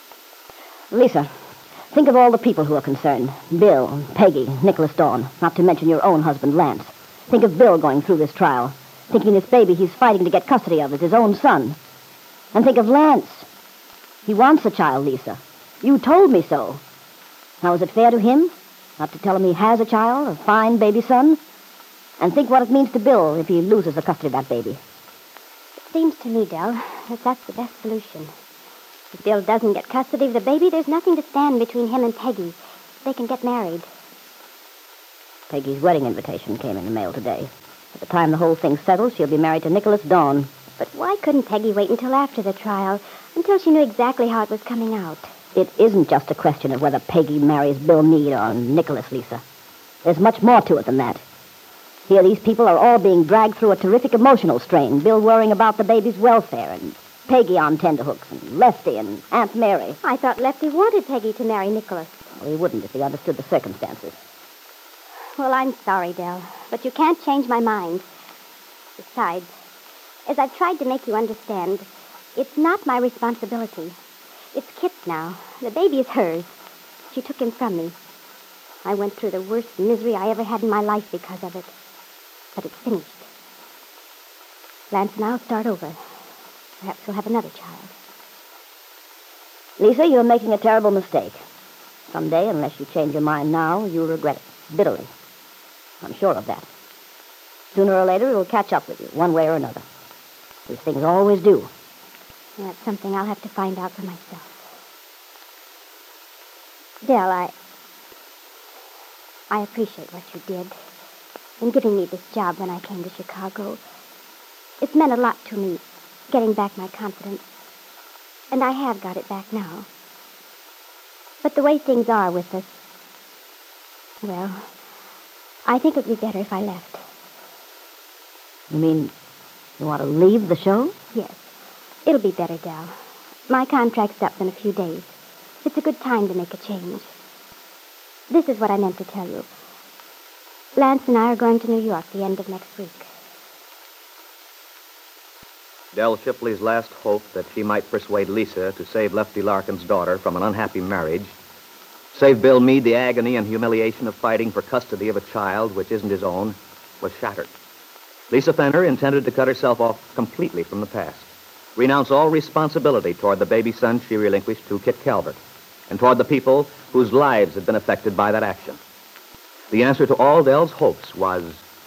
Lisa, think of all the people who are concerned Bill, Peggy, Nicholas Dawn, not to mention your own husband, Lance. Think of Bill going through this trial, thinking this baby he's fighting to get custody of is his own son. And think of Lance. He wants a child, Lisa. You told me so. Now, is it fair to him not to tell him he has a child, a fine baby son? And think what it means to Bill if he loses the custody of that baby. Seems to me, Dell, that that's the best solution. If Bill doesn't get custody of the baby, there's nothing to stand between him and Peggy. They can get married. Peggy's wedding invitation came in the mail today. By the time the whole thing's settled, she'll be married to Nicholas Dawn. But why couldn't Peggy wait until after the trial, until she knew exactly how it was coming out? It isn't just a question of whether Peggy marries Bill Meade or Nicholas, Lisa. There's much more to it than that. Here, these people are all being dragged through a terrific emotional strain. Bill worrying about the baby's welfare, and Peggy on tenterhooks, and Lefty, and Aunt Mary. I thought Lefty wanted Peggy to marry Nicholas. Well, he wouldn't if he understood the circumstances. Well, I'm sorry, Dell, but you can't change my mind. Besides, as I've tried to make you understand, it's not my responsibility. It's Kit's now. The baby is hers. She took him from me. I went through the worst misery I ever had in my life because of it. But it's finished. Lance and I'll start over. Perhaps we'll have another child. Lisa, you're making a terrible mistake. Someday, unless you change your mind now, you'll regret it bitterly. I'm sure of that. Sooner or later, it will catch up with you, one way or another. These things always do. That's something I'll have to find out for myself. Dell, I. I appreciate what you did in giving me this job when I came to Chicago. It's meant a lot to me, getting back my confidence. And I have got it back now. But the way things are with us, well, I think it would be better if I left. You mean you want to leave the show? Yes. It'll be better, Dell. My contract's up in a few days. It's a good time to make a change. This is what I meant to tell you. Lance and I are going to New York the end of next week. Dell Shipley's last hope that she might persuade Lisa to save Lefty Larkin's daughter from an unhappy marriage, save Bill Meade the agony and humiliation of fighting for custody of a child which isn't his own, was shattered. Lisa Fenner intended to cut herself off completely from the past, renounce all responsibility toward the baby son she relinquished to Kit Calvert, and toward the people whose lives had been affected by that action. The answer to all Dell's hopes was